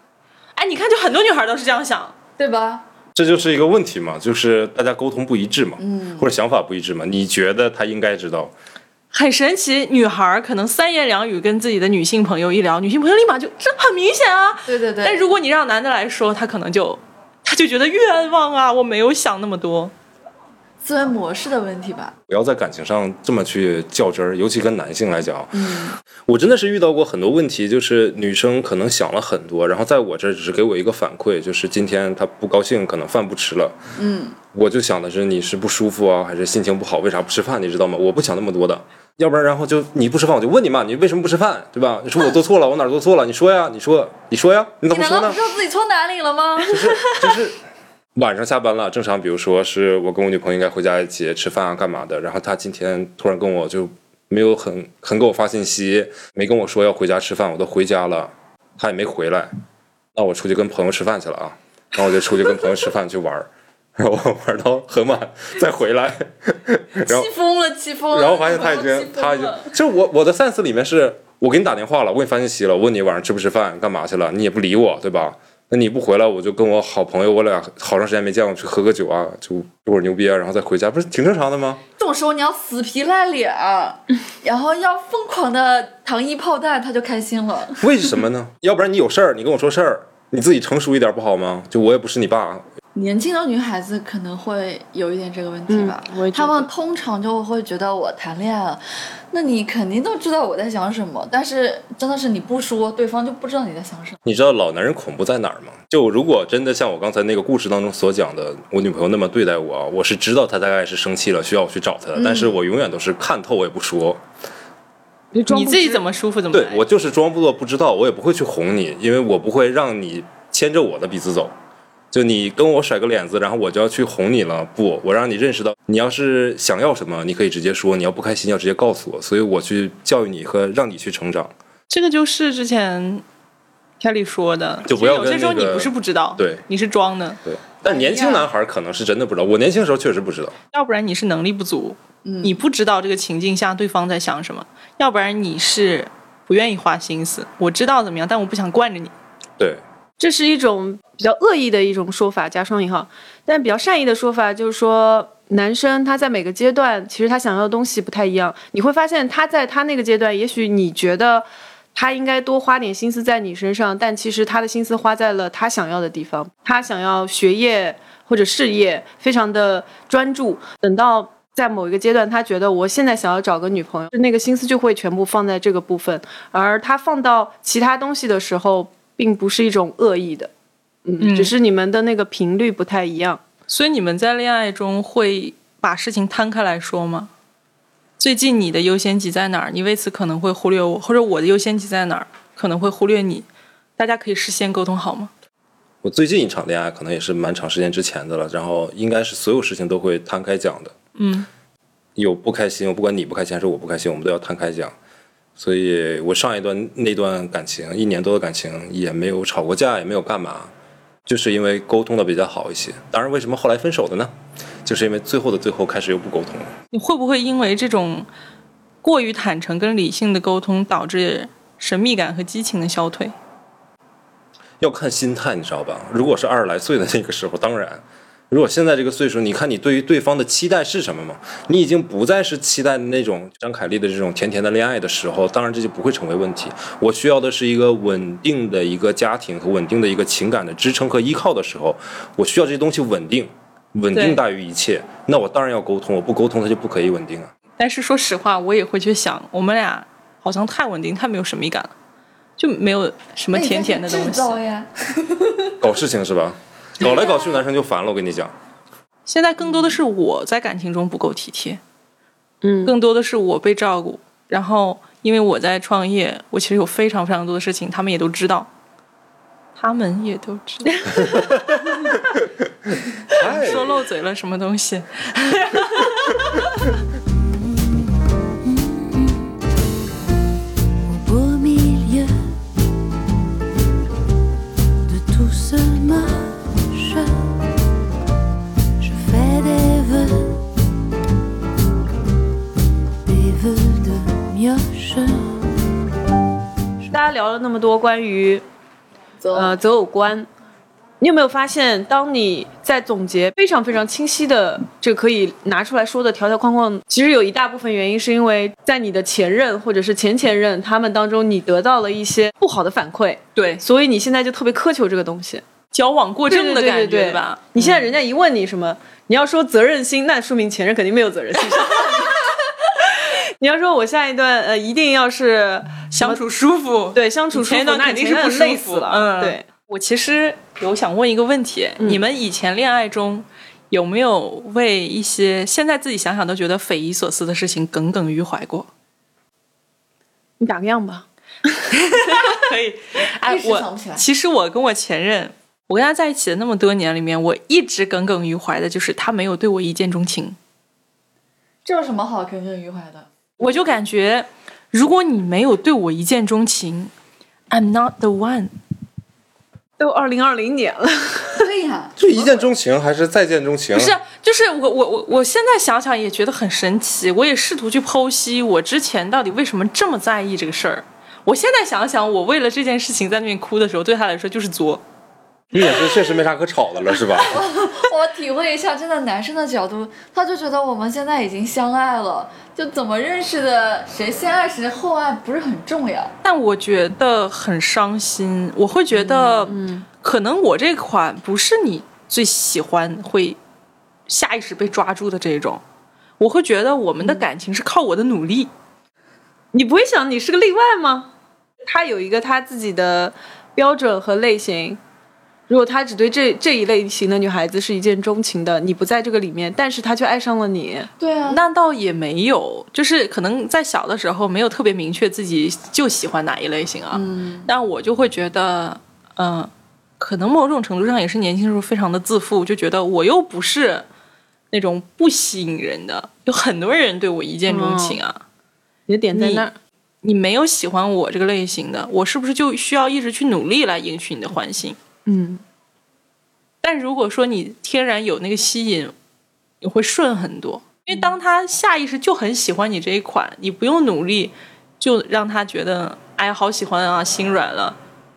哎，你看，就很多女孩都是这样想。对吧？这就是一个问题嘛，就是大家沟通不一致嘛，或者想法不一致嘛。你觉得他应该知道，很神奇，女孩儿可能三言两语跟自己的女性朋友一聊，女性朋友立马就这很明显啊。对对但对，如果你让男的来说，他可能就他就觉得冤枉啊，我没有想那么多。思维模式的问题吧。不要在感情上这么去较真儿，尤其跟男性来讲。嗯我真的是遇到过很多问题，就是女生可能想了很多，然后在我这儿只是给我一个反馈，就是今天她不高兴，可能饭不吃了。嗯，我就想的是你是不舒服啊，还是心情不好？为啥不吃饭？你知道吗？我不想那么多的，要不然然后就你不吃饭，我就问你嘛，你为什么不吃饭？对吧？你说我做错了，我哪儿做错了？你说呀，你说，你说呀，你怎你么哎难说哦道呢不知？道自己错哪里了吗？就是晚上下班了，正常，比如说是我跟我女朋友应该回家一起吃饭啊，干嘛的？然后她今天突然跟我就没有很很给我发信息，没跟我说要回家吃饭，我都回家了，她也没回来，那我出去跟朋友吃饭去了啊，然后我就出去跟朋友吃饭去玩儿， 然后我玩到很晚再回来，然后气疯了，气疯了。然后发现他已 我都经气疯他已经了，就是我我的 sense 里面是我给你打电话了，我给你发信息了，我问你晚上吃不吃饭，干嘛去了，你也不理我，对吧？那你不回来，我就跟我好朋友，我俩好长时间没见，我去喝个酒啊，就一会儿牛逼啊，然后再回家，不是挺正常的吗？这种时候你要死皮赖脸儿，然后要疯狂的糖衣炮弹，他就开心了。为什么呢？ 要不然你有事儿，你跟我说事儿，你自己成熟一点不好吗？就我也不是你爸，年轻的女孩子可能会有一点这个问题吧，我也觉她得们通常就会觉得我谈恋爱了，那你肯定都知道我在想什么，但是真的是你不说，对方就不知道你在想什么。你知道老男人恐怖在哪儿吗？就如果真的像我刚才那个故事当中所讲的，我女朋友那么对待我啊，我是知道她大概是生气了，需要我去找她的，但是嗯我永远都是看透，我也不说。你自己怎么舒服怎么对来。我就是装作不知道，我也不会去哄你，因为我不会让你牵着我的鼻子走。就你跟我甩个脸子，然后我就要去哄你了。不，我让你认识到，你要是想要什么，你可以直接说；你要不开心，要直接告诉我。所以我去教育你和让你去成长。这个就是之前凯里说的，就不要其实有些跟时候那你个不是不知道，对你是装的，对，但年轻男孩可能是真的不知道。我年轻时候确实不知道。要不然你是能力不足，你不知道这个情境下对方在想什么；要不然你是不愿意花心思。我知道怎么样，但我不想惯着你。对，这是一种比较恶意的一种说法，加双引号。但比较善意的说法就是说，男生他在每个阶段，其实他想要的东西不太一样。你会发现，他在他那个阶段，也许你觉得他应该多花点心思在你身上，但其实他的心思花在了他想要的地方。他想要学业或者事业，非常的专注。等到在某一个阶段，他觉得我现在想要找个女朋友，那个心思就会全部放在这个部分，而他放到其他东西的时候，并不是一种恶意的，嗯，只是你们的那个频率不太一样。所以你们在恋爱中会把事情摊开来说吗？最近你的优先级在哪儿？你为此可能会忽略我，或者我的优先级在哪儿？可能会忽略你。大家可以事先沟通好吗？我最近一场恋爱可能也是蛮长时间之前的了，然后应该是所有事情都会摊开讲的。嗯，有不开心，我不管你不开心还是我不开心，我们都要摊开讲。所以我上一段那段感情，一年多的感情也没有吵过架，也没有干嘛，就是因为沟通的比较好一些。当然，为什么后来分手的呢？就是因为最后的最后开始又不沟通了。你会不会因为这种过于坦诚跟理性的沟通，导致神秘感和激情的消退？要看心态，你知道吧？如果是二十来岁的那个时候，当然；如果现在这个岁数，你看你对于对方的期待是什么吗？你已经不再是期待那种张凯丽的这种甜甜的恋爱的时候，当然这就不会成为问题。我需要的是一个稳定的一个家庭和稳定的一个情感的支撑和依靠的时候，我需要这些东西稳定，稳定对大于一切。那我当然要沟通，我不沟通它就不可以稳定啊。但是说实话，我也会去想，我们俩好像太稳定，太没有神秘感了，就没有什么那你甜再甜的去东制西。造呀，搞事情是 吧？搞来搞去，男生就烦了。我跟你讲，现在更多的是我在感情中不够体贴，嗯更多的是我被照顾。然后因为我在创业，我其实有非常非常多的事情，他们也都知道，他们也都知道，哎说漏嘴了什么东西。 Au beau milieu de tout ce moche, je fais des vœux, des vœux de mioche. 大家聊了那么多关于走呃择偶观，你有没有发现，当你在总结非常非常清晰的这个可以拿出来说的条条框框，其实有一大部分原因是因为在你的前任或者是前前任他们当中，你得到了一些不好的反馈，对，所以你现在就特别苛求这个东西，矫枉过正的 对对感觉对对吧？你现在人家一问你什么，你要说责任心，那说明前任肯定没有责任 心。你要说我下一段呃一定要是相处舒服，对相处舒前服一，段那肯你定是前不任舒累服死了。嗯对，我其实有想问一个问题：嗯你们以前恋爱中有没有为一些现在自己想想都觉得匪夷所思的事情耿耿于怀 过？你打个样吧。可以，哎一，时想我不起来其实我跟我前任，我跟他在一起的那么多年里面，我一直耿耿于怀的就是他没有对我一见钟情。这有什么好耿耿于怀的？我就感觉，如果你没有对我一见钟情，I'm not the one。都二零二零年了，对呀、就一见钟情还是再见钟情？不是，就是我我我我现在想想也觉得很神奇，我也试图去剖析我之前到底为什么这么在意这个事儿。我现在想想，我为了这件事情在那边哭的时候，对他来说就是作。你也是确实没啥可吵的了，是吧？我体会一下，真的男生的角度，他就觉得我们现在已经相爱了，就怎么认识的，谁先爱谁后爱不是很重要。但我觉得很伤心，我会觉得，可能我这款不是你最喜欢，会下意识被抓住的这种。我会觉得我们的感情是靠我的努力，你不会想你是个例外吗？他有一个他自己的标准和类型。如果他只对这这一类型的女孩子是一见钟情的，你不在这个里面，但是他却爱上了你，对啊，那倒也没有，就是可能在小的时候没有特别明确自己就喜欢哪一类型啊。嗯，但我就会觉得，嗯、可能某种程度上也是年轻时候非常的自负，就觉得我又不是那种不吸引人的，有很多人对我一见钟情啊。你的点在你那儿。你没有喜欢我这个类型的，我是不是就需要一直去努力来赢取你的欢心？嗯，但如果说你天然有那个吸引，你会顺很多，因为当他下意识就很喜欢你这一款，你不用努力，就让他觉得哎好喜欢啊，心软了，